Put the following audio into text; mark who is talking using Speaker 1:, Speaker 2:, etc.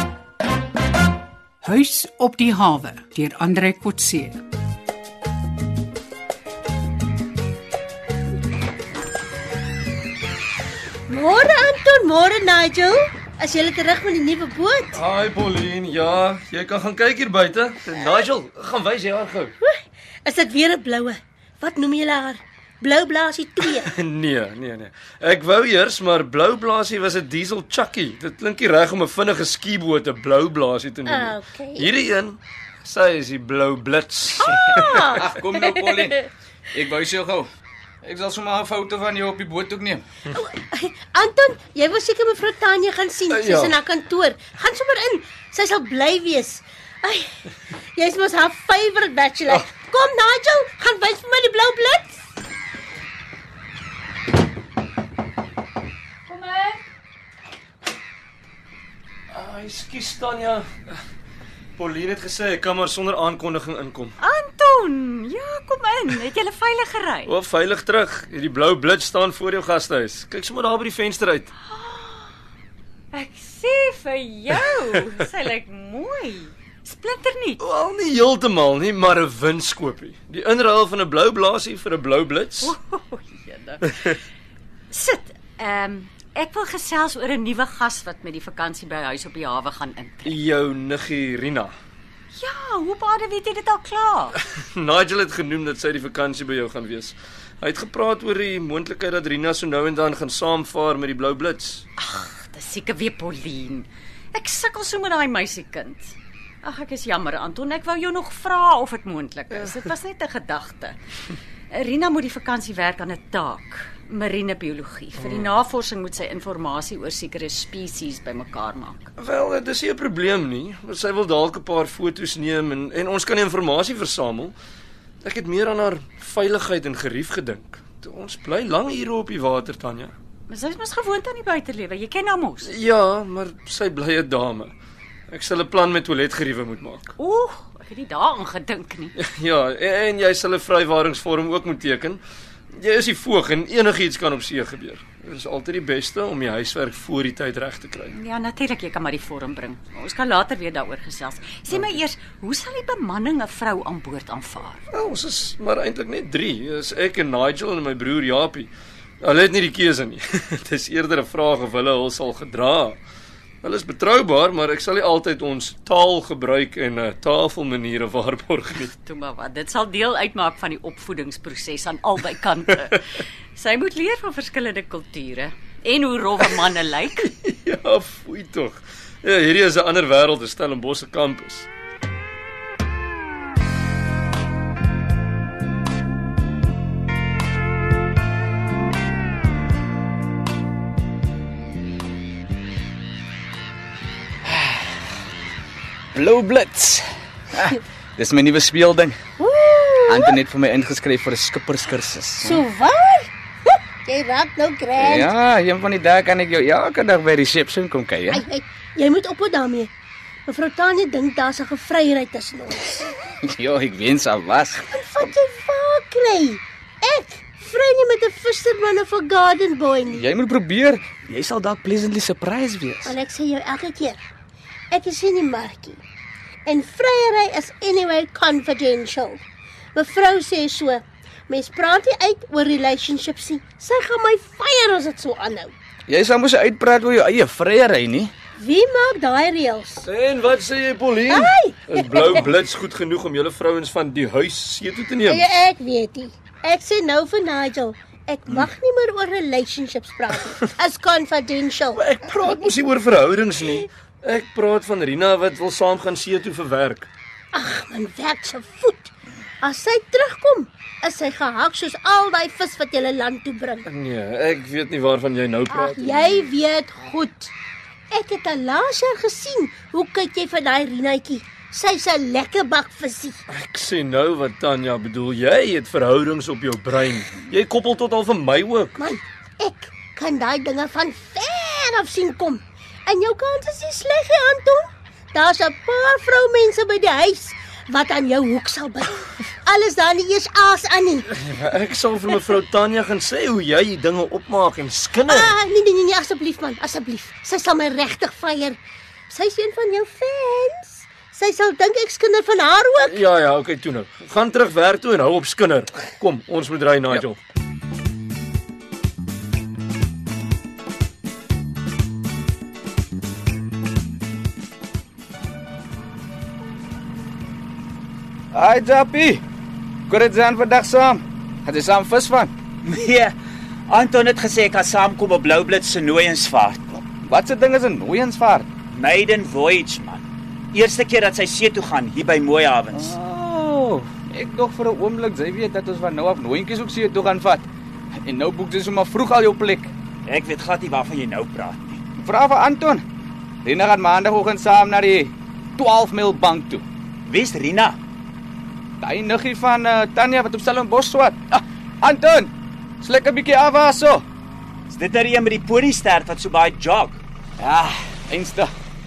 Speaker 1: Huis op die hawe deur Andre Kotse.
Speaker 2: Môre Anton, môre Nigel. As jy terug met die nuwe boot.
Speaker 3: Hi Pauline, ja, jy kan gaan kyk hier buite. Nigel, gaan wys jy haar gou.
Speaker 2: Oeh, Is dit weer 'n bloue? Wat noem jy haar? Blou blaasie 2.
Speaker 3: Nee, nee, nee. Ek wou eers, maar blou blaasie was 'n diesel chucky. Dit klink nie reg om 'n vinnige skieboot 'n blou blaasie te noem. nie.
Speaker 2: Okay.
Speaker 3: Hierdie een, sy is die blou blits.
Speaker 2: Ah,
Speaker 4: Kom nou, Pauline. Ek wou jou gou. Ek sal sommer 'n foto van jou op die boot ook neem.
Speaker 2: Anton, jy wil seker mevrou Tanya gaan sien.
Speaker 3: Eh,
Speaker 2: Sy's
Speaker 3: ja.
Speaker 2: in haar kantoor. Gaan sommer in. Sy sal bly wees. Ai. Jy's mos haar favourite bachelor.
Speaker 3: Ah.
Speaker 2: Kom Nigel, gaan wys vir my die blou blits.
Speaker 3: Ai, skus Ah, Tanya. Pauline het gesê ek kan maar sonder aankondiging inkom.
Speaker 2: Ah.
Speaker 5: Anton, ja, kom in. Het jy veilig gery?
Speaker 3: O, veilig terug. Hierdie blou blits staan voor jou gastehuis. Kyk sommer daar by die venster uit.
Speaker 5: Ek sê vir jou, sy lyk mooi. Splinternuut.
Speaker 3: Wel nie heeltemal nie, maar 'n winskoopie. Die inruil van 'n blou blaasie vir 'n blou blits.
Speaker 5: Sit. Ehm, ek wil gesels oor 'n nuwe gas wat met die vakansie by huis op die hawe gaan intrek.
Speaker 3: Jou niggie Rina.
Speaker 5: Ja, hoe baie weet jy dit al klaar?
Speaker 3: Nigel het genoem dat sy die vakansie by jou gaan wees. Hy het gepraat oor die moontlikheid dat Rina so nou en dan gaan saamvaar met die blou blits.
Speaker 5: Dis seker weer Pauline. Ek sukkel so met daai meisiekind. Ag, ek is jammer Anton, ek wou jou nog vra of dit moontlik is. Dit was net 'n gedagte. Rina moet die vakansie werk aan 'n taak, marine biologie. Vir die navorsing moet sy inligting oor sekere spesies bymekaar maak.
Speaker 3: Wel, dit is nie 'n probleem nie, maar sy wil dalk 'n paar foto's neem en en ons kan die inligting versamel. Ek het meer aan haar veiligheid en gerief gedink. Ons bly lank ure op die water, Tanya.
Speaker 5: Maar sy is mos gewoond aan die buitelewe. Jy ken haar mos.
Speaker 3: Ja, maar sy bly 'n dame. Ek sal 'n plan met toiletgeriewe moet maak.
Speaker 5: Oeg, ek het nie daaraan gedink nie.
Speaker 3: Ja, en, en jy sal 'n vrywaringsvorm ook moet teken. Jy is die voog en enigiets kan op see gebeur. Dit is altyd die beste om die huiswerk voor die tyd reg te kry.
Speaker 5: Ja, natuurlik, jy kan maar die vorm bring. Ons kan later weer daaroor gesels. Sê my eers, hoe sal die bemanning 'n vrou aan boord aanvaar?
Speaker 3: Nou, ons is maar eintlik net 3. Dis ek en Nigel en my broer Japie. Hulle het nie die keuse nie. Dit is eerder 'n vraag of hulle ons sal gedra. Hulle is betroubaar, maar ek sal nie altyd ons taal gebruik en uh, tafelmaniere waarborg nie.
Speaker 5: Toe maar wat, dit sal deel uitmaak van die opvoedingsproses aan albei kante. Sy moet leer van verskillende kulture en hoe rowwe manne lyk.
Speaker 3: Ja, foei tog. Ja, hierdie is 'n ander wêreld, te Stellenbosch se kampus.
Speaker 4: Blou blits. Ah, dis my nuwe speelding.
Speaker 2: Ooh,
Speaker 4: Anton het vir my ingeskryf vir 'n skipperskursus.
Speaker 2: Ah. so waar? Jy raak nou grand.
Speaker 4: Ja, een van die dae kan ek jou elke dag by die reception kom kyk, hè?
Speaker 2: Ai, ai, jy moet ophou daarmee. Mevrou Tanya dink daar's 'n gevryheid tussen ons.
Speaker 4: Ja, ek wens al was.
Speaker 2: Wat jy waar kry? Ek vry nie met 'n visserman of 'n garden boy nie.
Speaker 4: Jy moet probeer. Jy sal dalk pleasantly surprised wees.
Speaker 2: En ek sê jou elke keer. Ek is in die markie. En vryery is anyway confidential. Mevrou sê so. Mens praat nie uit oor relationships nie. Sy gaan my fire as dit so aanhou.
Speaker 4: Jy sal mos uitpraat oor jou eie vryery nie.
Speaker 2: Wie maak daai reëls?
Speaker 3: En wat sê jy, Pauline?
Speaker 2: Ai!
Speaker 3: Is blou blits goed genoeg om julle vrouens van die huis see toe te neem?
Speaker 2: Ja, ek weet nie. Ek sê nou vir Nigel, ek mag nie meer oor relationships praat nie. As confidential.
Speaker 3: Maar Ek praat mos nie oor verhoudings nie. Ek praat van Rina wat wil saam gaan see toe vir werk.
Speaker 2: Ag, man, werk se voet. As sy terugkom, is sy gehak soos al daai vis wat jy land toe bring.
Speaker 3: Nee, ek weet nie waarvan jy nou
Speaker 2: Ag,
Speaker 3: praat nie.
Speaker 2: jy weet goed. Ek het al laas jaar gesien hoe kyk jy vir daai Rinaatjie. Sy's 'n lekker bak visie.
Speaker 3: Ek sê nou wat Tanya bedoel. Jy het verhoudings op jou brein. Jy koppel tot al vir my ook.
Speaker 2: Man, ek kan daai dinge van ver af sien kom. En jou kans is nie sleg nie, Anton. Daar's 'n paar vroumense by die huis wat aan jou hoek sal byt. alles daar nie eers aas aan nie.
Speaker 3: Ek sal vir mevrou Tanya gaan sê hoe jy die dinge opmaak en skinder.
Speaker 2: Ah, nee nee nee, nee asseblief man, asseblief. Sy sal my regtig vyer. Sy is een van jou fans. Sy sal dink ek skinder van haar ook.
Speaker 3: Ja ja, okay, toe nou. Gaan terug werk toe en hou op skinder. Kom, ons moet ry Nigel.
Speaker 4: Hi Jappie. Kom dit dan vandag saam. Het jy saam vis van?
Speaker 6: Nee. Anton het gesê ek gaan saamkom op Blou Blitz se nooiensvaart.
Speaker 4: Wat se ding is 'n nooiensvaart?
Speaker 6: Maiden voyage man. Eerste keer dat sy see toe gaan hier by Mooi Havens.
Speaker 4: Ooh, ek dog vir 'n oomblik jy weet dat ons van nou af nooientjies ook see toe gaan vat. En nou boek jy sommer vroeg al jou plek.
Speaker 6: Ek weet glad nie waarvan jy nou praat nie.
Speaker 4: Vra vir Anton. Rina gaan maandagooggend saam na die 12 mil bank toe.
Speaker 6: Wie's Rina?
Speaker 4: Daai niggie van uh, Tanya wat op Stellenbosch swat. Ah, Anton, sluk 'n bietjie af daar so.
Speaker 6: Is dit nou die een met die poniestert wat so baie jog?
Speaker 4: Ja, eenste.